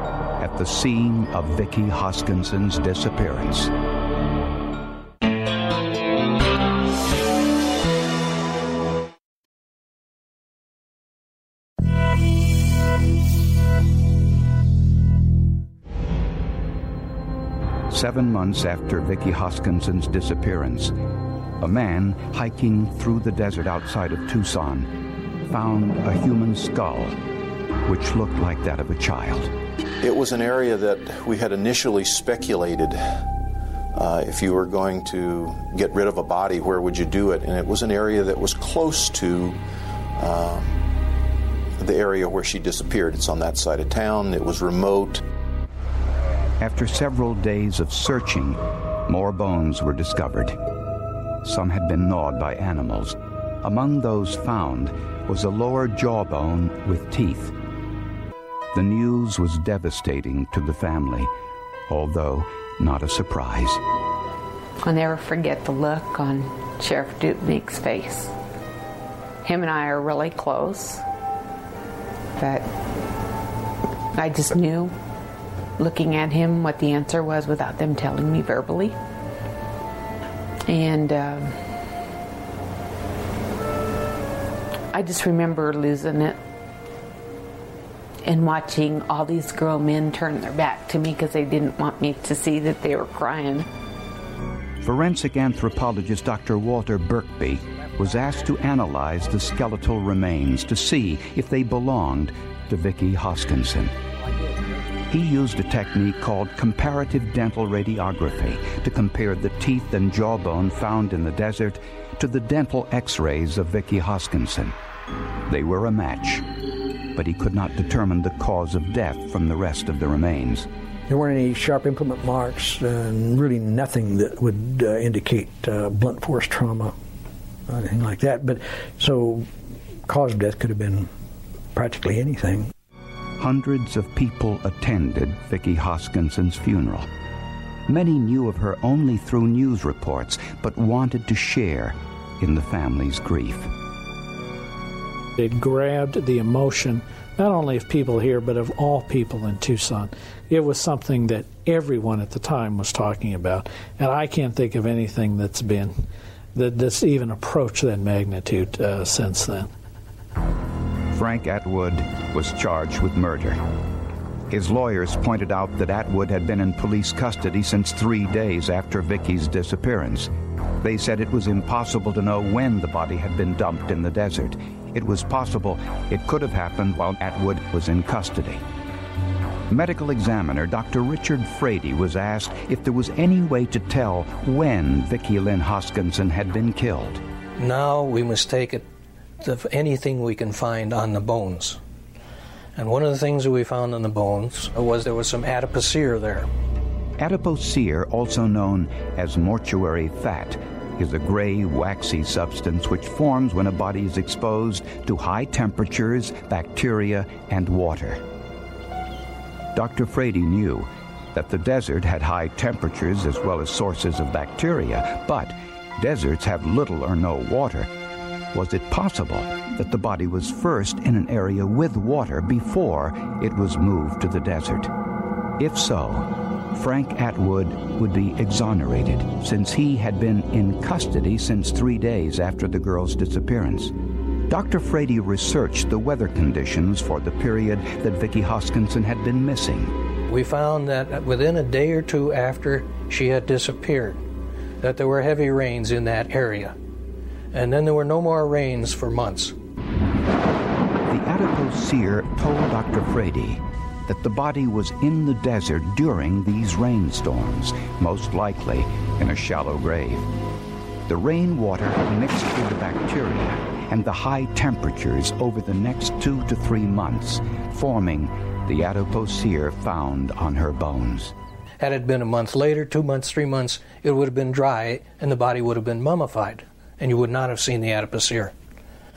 at the scene of Vicki Hoskinson's disappearance. Seven months after Vicki Hoskinson's disappearance, a man hiking through the desert outside of Tucson found a human skull which looked like that of a child. It was an area that we had initially speculated uh, if you were going to get rid of a body, where would you do it? And it was an area that was close to uh, the area where she disappeared. It's on that side of town, it was remote. After several days of searching, more bones were discovered. Some had been gnawed by animals. Among those found was a lower jawbone with teeth. The news was devastating to the family, although not a surprise. I'll never forget the look on Sheriff Dupnik's face. Him and I are really close, but I just knew, looking at him, what the answer was without them telling me verbally. And um, I just remember losing it and watching all these grown men turn their back to me because they didn't want me to see that they were crying. Forensic anthropologist Dr. Walter Birkby was asked to analyze the skeletal remains to see if they belonged to Vicki Hoskinson. He used a technique called comparative dental radiography to compare the teeth and jawbone found in the desert to the dental x-rays of Vicki Hoskinson. They were a match, but he could not determine the cause of death from the rest of the remains. There weren't any sharp implement marks, and really nothing that would uh, indicate uh, blunt force trauma, anything like that. But so, cause of death could have been practically anything. Hundreds of people attended Vicki Hoskinson's funeral. Many knew of her only through news reports, but wanted to share in the family's grief. It grabbed the emotion not only of people here, but of all people in Tucson. It was something that everyone at the time was talking about, and I can't think of anything that's been that that's even approached that magnitude uh, since then. Frank Atwood was charged with murder. His lawyers pointed out that Atwood had been in police custody since three days after Vicki's disappearance. They said it was impossible to know when the body had been dumped in the desert. It was possible it could have happened while Atwood was in custody. Medical examiner Dr. Richard Froede was asked if there was any way to tell when Vicki Lynn Hoskinson had been killed. Now we must take it to anything we can find on the bones. And one of the things that we found on the bones was there was some adipocere there. Adipocere, also known as mortuary fat, is a gray, waxy substance which forms when a body is exposed to high temperatures, bacteria, and water. Dr. Froede knew that the desert had high temperatures as well as sources of bacteria, but deserts have little or no water. Was it possible that the body was first in an area with water before it was moved to the desert? If so, Frank Atwood would be exonerated since he had been in custody since three days after the girl's disappearance. Dr. Froede researched the weather conditions for the period that Vicki Hoskinson had been missing. We found that within a day or two after she had disappeared, that there were heavy rains in that area. And then there were no more rains for months. The adipocere told Dr. Froede that the body was in the desert during these rainstorms, most likely in a shallow grave. The rainwater mixed with the bacteria and the high temperatures over the next two to three months, forming the adipocere found on her bones. Had it been a month later, two months, three months, it would have been dry and the body would have been mummified, and you would not have seen the adipocere.